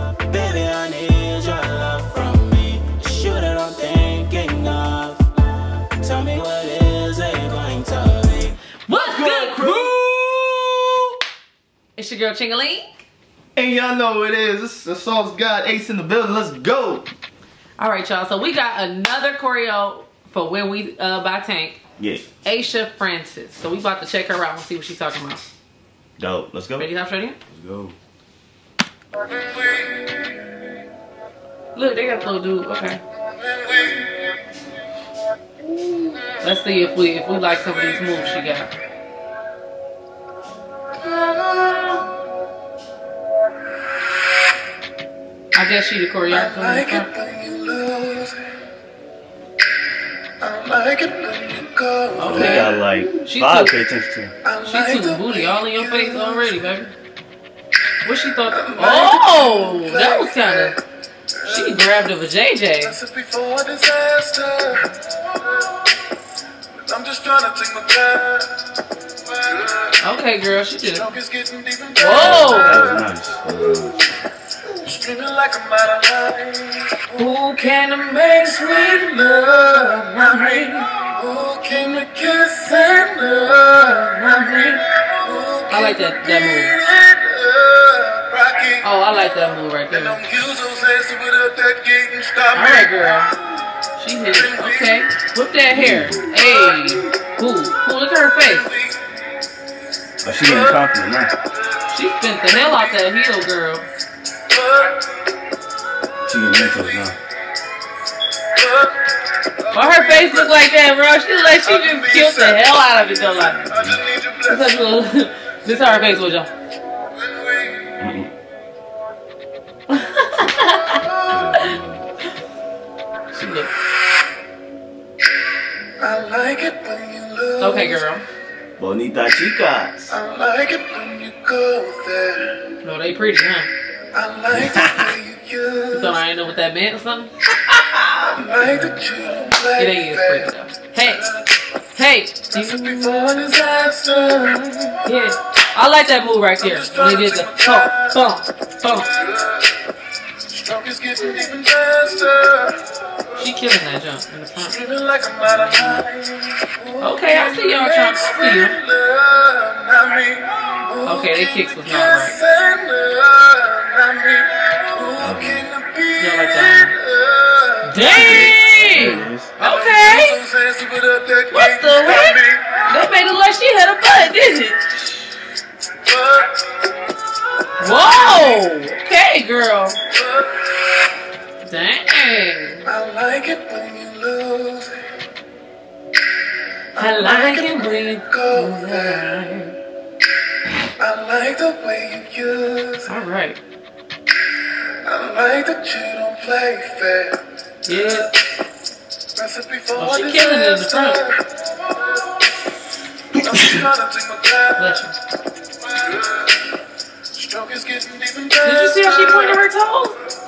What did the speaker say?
Baby, I need your love from me. It's you that I'm thinking of. Tell me what is it going to be? What's good, crew? It's your girl Chingaling. And y'all know who it is. It's the Sauce God Ace in the building. Let's go. All right, y'all. So we got another choreo for when we uh by Tank. Yeah. Aisha Francis. So we about to check her out and see what she's talking about. Dope. Let's go. Ready, hop straight in? Let's go. Look, they got the little dude. Okay. Let's see if we if we like some of these moves she got. I guess she the choreographer. I like it when you go. I Okay. got like She five took- pay attention to. She like took the the booty all in your face already, baby. What she thought? Um, oh, that was kind of. She grabbed a JJ. This before disaster. I'm just trying to take my time. Okay, girl, she did it. Stroke is getting deep and Whoa! That was nice. Streaming like I'm out of line. Who can make sweet love? I mean, Who came to kiss and love? I mean. I like that that move. Oh, I like that move right there. don't use those ass to put up that gate and stop All me. right, girl. She hit it. Okay, whip that hair. Hey, ooh, ooh, look at her face. Oh, she getting confident now. She spent the hell out that heel, girl. She getting mental now. Why her face look like that, bro? She like she just killed the hell out of it, though. Like, I just need this is little- this how her face was, y'all. I like it when you lose. Okay, girl. Bonita chicas. I like it when you go there. No, they pretty, huh? I like the way you You thought I didn't know what that meant or something? I like that you don't play It ain't as pretty, though. Hey, hey. This is before disaster. Yeah. I like that move right there. When they did the bump, bump, bump. Stroke is getting even faster. She killing that jump in the front. Feeling like I'm out of line. Okay, I see y'all trying to steal. Okay, they kicks was not right. Y'all like that Dang! There it is. Okay. What the heck? That made it like she had a butt, didn't it? Whoa! Okay, girl. Dang. I like it when you lose it. I like it when you go there. I like the way you use it. All right. I like that you don't play fair. Yeah. Recipe for Oh, she killing it in the front. I'm just trying to take my time. Bless you. Stroke is getting even Did you see how she pointed her toes?